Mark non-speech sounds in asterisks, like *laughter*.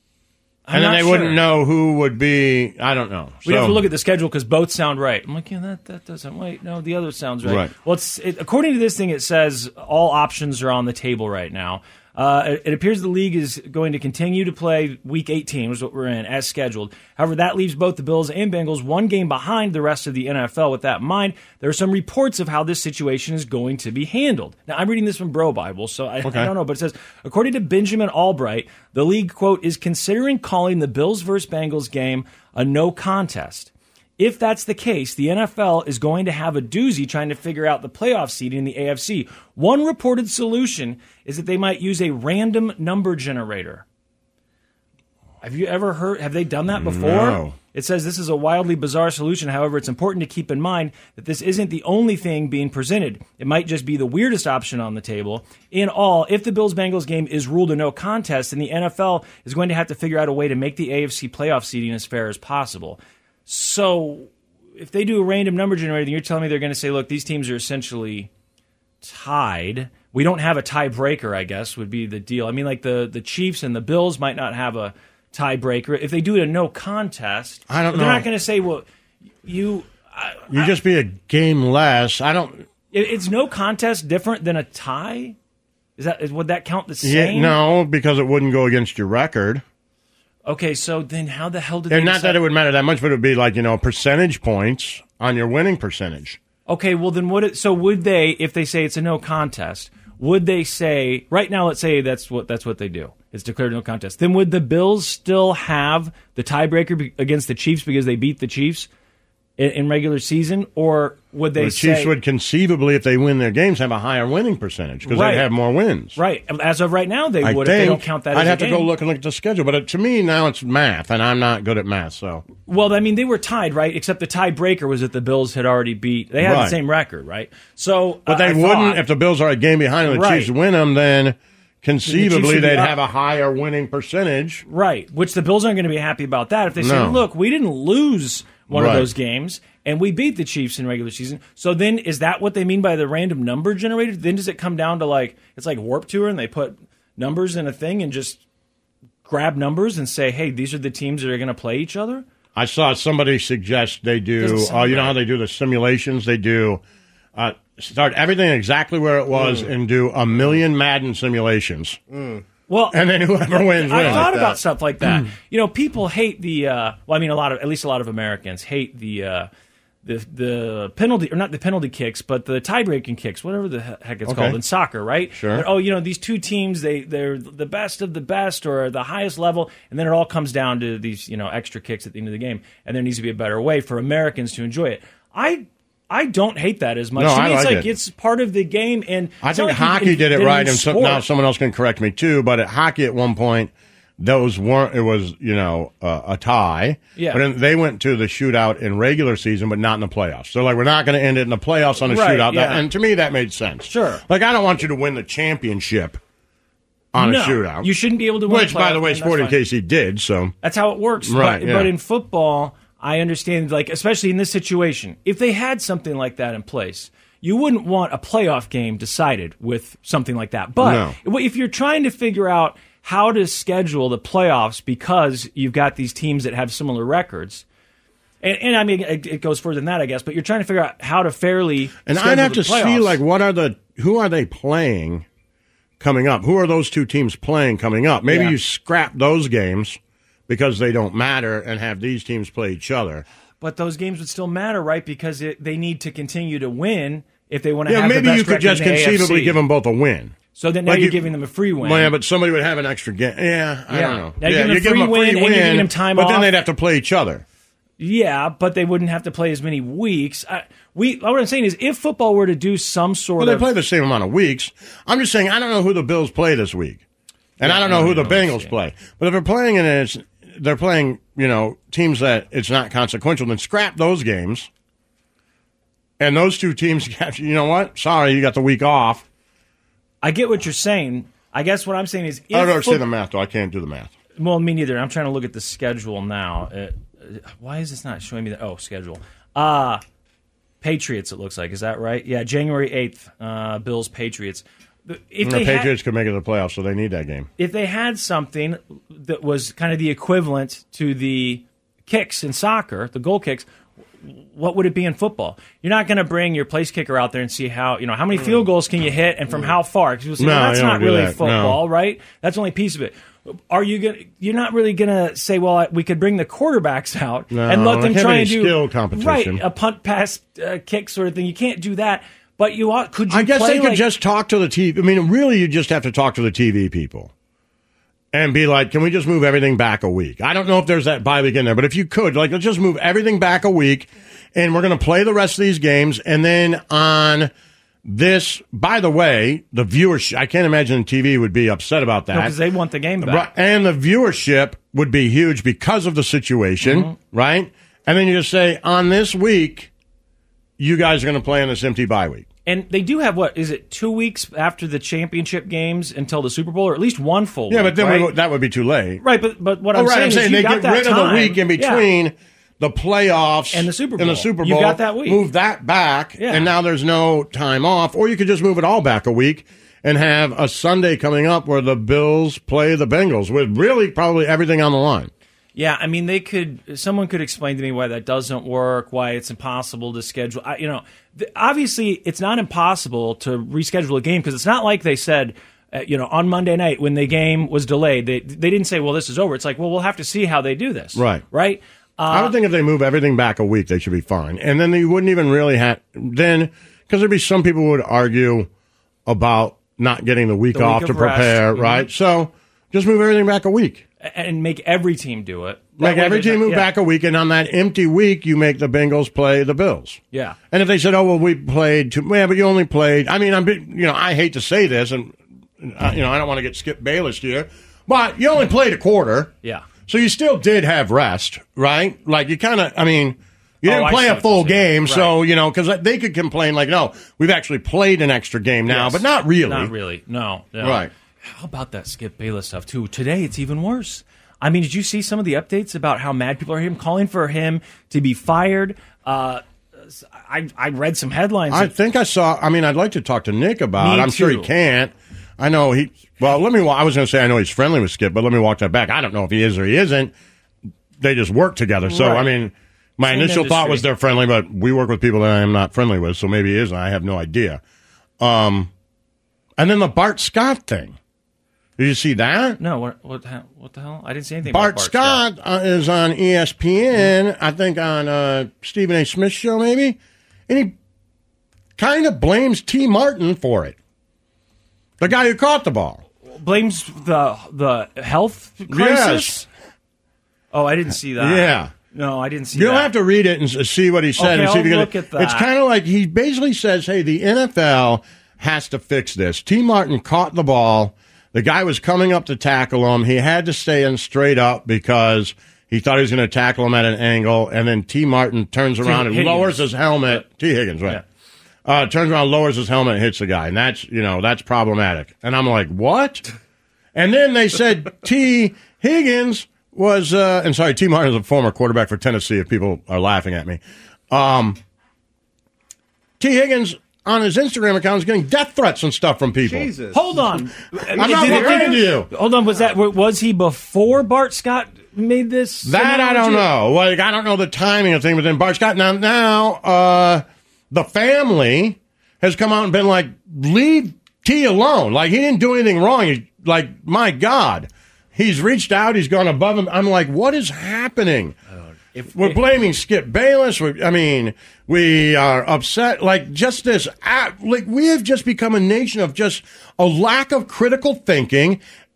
I'm and then not they wouldn't sure. know who would be. I don't know. We have So- to look at the schedule because both sound right. I'm like, yeah, that, that doesn't. Wait, no, the other sounds right. Right. Well, it's it, according to this thing, it says all options are on the table right now. Uh, it, it appears the league is going to continue to play Week 18, which is what we're in, as scheduled. However, that leaves both the Bills and Bengals one game behind the rest of the NFL. With that in mind, there are some reports of how this situation is going to be handled. Now, I'm reading this from Bro Bible, so I, I don't know, but it says according to Benjamin Albright, the league quote is considering calling the Bills versus Bengals game a no contest. If that's the case, the NFL is going to have a doozy trying to figure out the playoff seeding in the AFC. One reported solution is that they might use a random number generator. Have you ever heard? Have they done that before? No. It says this is a wildly bizarre solution. However, it's important to keep in mind that this isn't the only thing being presented. It might just be the weirdest option on the table. In all, if the Bills Bengals game is ruled a no contest, then the NFL is going to have to figure out a way to make the AFC playoff seeding as fair as possible. So, if they do a random number generator, then you're telling me they're going to say, look, these teams are essentially tied, we don't have a tiebreaker. I guess would be the deal. I mean, like the the Chiefs and the Bills might not have a tiebreaker if they do it a no contest. I don't They're know. not going to say, well, you. I, You just be a game less. I don't. it- it's no contest different than a tie. Is that is, would that count the same? Yeah, no, because it wouldn't go against your record. Okay, so then how the hell did they And not decide- that it would matter that much, but it would be like you know percentage points on your winning percentage. Okay, well then would it so would they if they say it's a no contest, would they say right now let's say that's what that's what they do. It's declared no contest. Then would the Bills still have the tiebreaker be- against the Chiefs because they beat the Chiefs in, in regular season or would they the Chiefs say would conceivably, if they win their games, have a higher winning percentage because Right. they'd have more wins. Right, as of right now they I would think if they don't count that I'd as a have to go game. look and look at the schedule, but it, to me now it's math, and I'm not good at math. So Well, I mean, they were tied, right? Except the tiebreaker was that the Bills had already beat. They had the Right. same record, right? So, But they wouldn't if the Bills are a game behind and the Right. Chiefs win them. Then conceivably would be they'd up. have a higher winning percentage. right, which the Bills aren't going to be happy about that. If they say, No. "Look, we didn't lose one Right. of those games, and we beat the Chiefs in regular season," so then is that what they mean by the random number generator? Then does it come down to like it's like warp tour, and they put numbers in a thing and just grab numbers and say, "Hey, these are the teams that are going to play each other." I saw somebody suggest they do. Doesn't Uh, sound you know how right. they do the simulations? They do uh, start everything exactly where it was Mm. and do a million Madden simulations, Well, and then whoever wins I wins. thought about stuff like that. you know, people hate the. Uh, well, I mean, a lot of at least a lot of Americans hate the. Uh, the, the penalty or not the penalty kicks but the tie breaking kicks whatever the he- heck it's Okay. called in soccer right Sure. But, oh you know these two teams they they're the best of the best or the highest level and then it all comes down to these you know extra kicks at the end of the game and there needs to be a better way for Americans to enjoy it I I don't hate that as much No, to me I it's like like it. it's part of the game and I it's not think like you hockey did it invented right, and some, now sport. someone else can correct me too. But at hockey, at one point, those weren't. It was you know uh, a tie. Yeah. But then they went to the shootout in regular season, but not in the playoffs. They're like, we're not going to end it in the playoffs on a Right, shootout. That- yeah. and to me, that made sense. Sure. Like I don't want you to win the championship on No, a shootout. you shouldn't be able to win Which, a by the way, playoff game, that's Sporting fine. KC did. So That's how it works. Right, But, yeah. but in football, I understand, like, especially in this situation, if they had something like that in place, you wouldn't want a playoff game decided with something like that. But if you're trying to figure out how to schedule the playoffs because you've got these teams that have similar records, and, and I mean, it, it goes further than that, I guess, but you're trying to figure out how to fairly. And schedule I'd have the to see playoffs. like what are the who are they playing coming up? Who are those two teams playing coming up? Maybe Yeah. you scrap those games because they don't matter and have these teams play each other. But those games would still matter, right? Because it, they need to continue to win if they want to Yeah, have the maybe best you could record just in the conceivably AFC. give them both a win. So then now Like you're you- giving them a free win. Well, yeah, but somebody would have an extra game. Yeah, I Yeah. don't know. Now yeah, you're giving them you give free them a free win and you're giving them time but off. then they'd have to play each other. Yeah, but they wouldn't have to play as many weeks. I, we what I'm saying is, if football were to do some sort Well, they of play the same amount of weeks. I'm just saying I don't know who the Bills play this week, and I don't know who the Bengals play. But if they're playing and it's they're playing, you know, teams that it's not consequential, then scrap those games. And those two teams, *laughs* you know what? Sorry, you got the week off. I get what you're saying. I guess what I'm saying is, if I don't understand the foot- math, though. I can't do the math. well, me neither. I'm trying to look at the schedule now. Uh, uh, why is this not showing me the oh schedule? Uh Patriots. It looks like is that right? Yeah, January eighth. Uh, Bills Patriots. The- If The they had- Patriots could make it to the playoffs, so they need that game. if they had something that was kind of the equivalent to the kicks in soccer, the goal kicks, what would it be in football? You're not going to bring your place kicker out there and see how you know how many field goals can you hit and from how far. 'Cause you'll say, No, well, that's you don't not do really that. No. football, right? That's only a piece of it. Are you going? You're not really going to say, well, I, we could bring the quarterbacks out No, and let there them can't try be and do skill competition. right a punt, pass, uh, kick sort of thing. You can't do that. But you ought, could you? I guess play they could like- just talk to the TV. I mean, really, you just have to talk to the TV people and be like, "Can we just move everything back a week?" I don't know if there's that bye week in there, but if you could, like, let's just move everything back a week, and we're going to play the rest of these games, and then on this. By the way, the viewership. I can't imagine TV would be upset about that. because they want the game back. Right. And the viewership would be huge because of the situation, Mm-hmm. right? And then you just say, on this week, you guys are going to play in this empty bye week. And they do have what is it two weeks after the championship games until the Super Bowl, or at least one full. Yeah, week, but then right? we, that would be too late. right. But but what Oh, I'm right, saying I'm is saying you they got get that rid of time. the week in Yeah. between the playoffs And the Super And the Bowl. Super You Bowl. got that week. Move that back, Yeah. and now there's no time off. Or you could just move it all back a week, and have a Sunday coming up where the Bills play the Bengals with really probably everything on the line. Yeah, I mean, they could. Someone could explain to me why that doesn't work, why it's impossible to schedule. I, you know, th- obviously, it's not impossible to reschedule a game because it's not like they said, uh, you know, on Monday night when the game was delayed, they they didn't say, well, this is over. It's like, well, we'll have to see how they do this. Right. Right. Uh, I would think if they move everything back a week, they should be fine. And then they wouldn't even really have then because there'd be some people who would argue about not getting the week The week off of to rest. prepare, Mhm. right? So just move everything back a week. A- And make every team do it. That Like way every there's team not- move yeah. back a week, and on that empty week, you make the Bengals play the Bills. Yeah. And if they said, "Oh well, we played two, yeah, but you only played," I mean, I'm, be- you know, I hate to say this, and uh, you know, I don't want to get Skip Bayless here, but you only played a quarter. Yeah. So you still did have rest, right? Like you kind of, I mean, you Oh, didn't I play see a what full you're saying. game, so Right. you know, because they could complain like, no, we've actually played an extra game now, Yes. but not really. Not really. No, no. Right. How about that Skip Bayless stuff too? Today it's even worse. I mean, did you see some of the updates about how mad people are him calling for him to be fired? Uh, I I read some headlines. I that- think I saw. I mean, I'd like to talk to Nick about. Me it. I'm sure he too. can't. I know he. Well, let me. wa- I was going to say I know he's friendly with Skip, but let me walk that back. I don't know if he is or he isn't. They just work together. So Right. I mean, my Same initial thought industry. was they're friendly, but we work with people that I am not friendly with, so maybe he is. and I have no idea. Um, and then the Bart Scott thing. Did you see that? no, what what ha- what the hell? I didn't see anything. Bart, about Bart Scott, Uh, is on ESPN, I think on uh, Stephen A. Smith's show, maybe, and he kind of blames T. Martin for it, the guy who caught the ball. blames the the health crisis. Oh, I didn't see that. Yeah. No, I didn't see. You'll that. have to read it and s- see what he said. Okay, and see if I'll you can- look at that. It's kind of like he basically says, "Hey, the NFL has to fix this." T. Martin caught the ball. The guy was coming up to tackle him. He had to stay in straight up because he thought he was going to tackle him at an angle, and then T. Martin turns around and Higgins. lowers his helmet. T. Higgins, right? Uh, turns around, lowers his helmet, and hits the guy, and that's you know that's problematic. And I'm like, what? And then they said T. Higgins was, uh, and sorry, T. Martin is a former quarterback for Tennessee. If people are laughing at me, um, T. Higgins on his Instagram account is getting death threats and stuff from people. Jesus. Hold on. *laughs* I'm not referring to you. Hold on. Was that was he before Bart Scott made this? That I don't analogy? know. Like I don't know the timing of things, but then Bart Scott now now uh, the family has come out and been like, leave T alone. Like he didn't do anything wrong. He, like my God, he's reached out. He's gone above him. I'm like, what is happening? we're blaming Skip Bayless. We, I mean, we are upset. Like just this, app- like we have just become a nation of just a lack of critical thinking